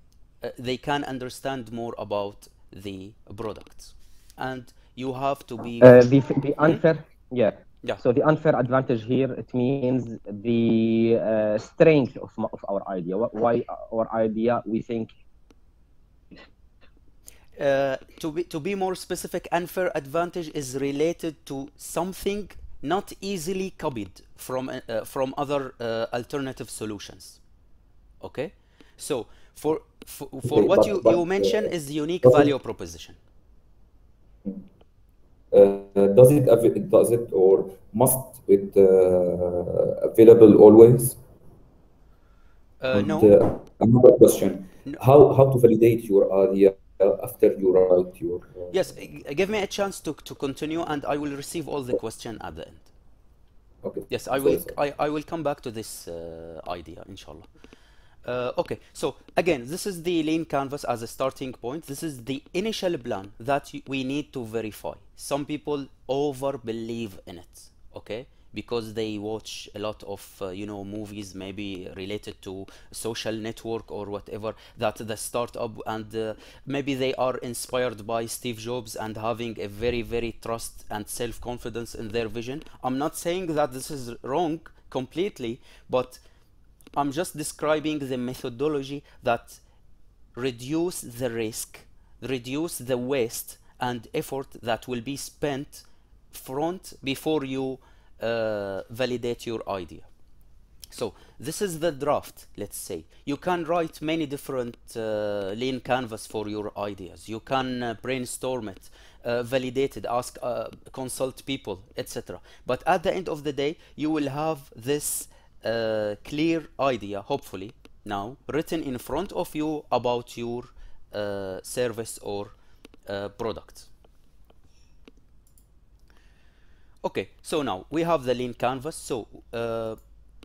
uh, they can understand more about the products. And you have to be... Uh, the, the unfair... Yeah. Yeah. So the unfair advantage here, it means the uh, strength of, of our idea. Why our idea, we think. Uh, to be to be more specific, unfair advantage is related to something not easily copied from uh, from other uh, alternative solutions. Okay, so for for, for okay, what but, you but, you mention is the unique value proposition. Uh, does it does it or must it uh, available always? Uh, and, no. another question: No. How how to validate your idea after you write your? Yes, give me a chance to to continue, and I will receive all the question at the end. Okay. Yes, I will. I, I will come back to this uh, idea, inshallah. Uh, okay, so again, this is the lean canvas as a starting point. This is the initial plan that we need to verify. Some people over believe in it, okay, because they watch a lot of uh, you know movies maybe related to social network or whatever that the startup and uh, maybe they are inspired by Steve Jobs and having a very very trust and self confidence in their vision. I'm not saying that this is wrong completely, but I'm just describing the methodology that reduce the risk reduce the waste and effort that will be spent front before you uh, validate your idea. So this is the draft, let's say. You can write many different uh, lean canvas for your ideas. You can uh, brainstorm it, uh, validate it, ask, uh, consult people, etc. But at the end of the day, you will have this uh, clear idea, hopefully, now written in front of you about your uh, service or uh, product. Okay, so now we have the lean canvas. So uh,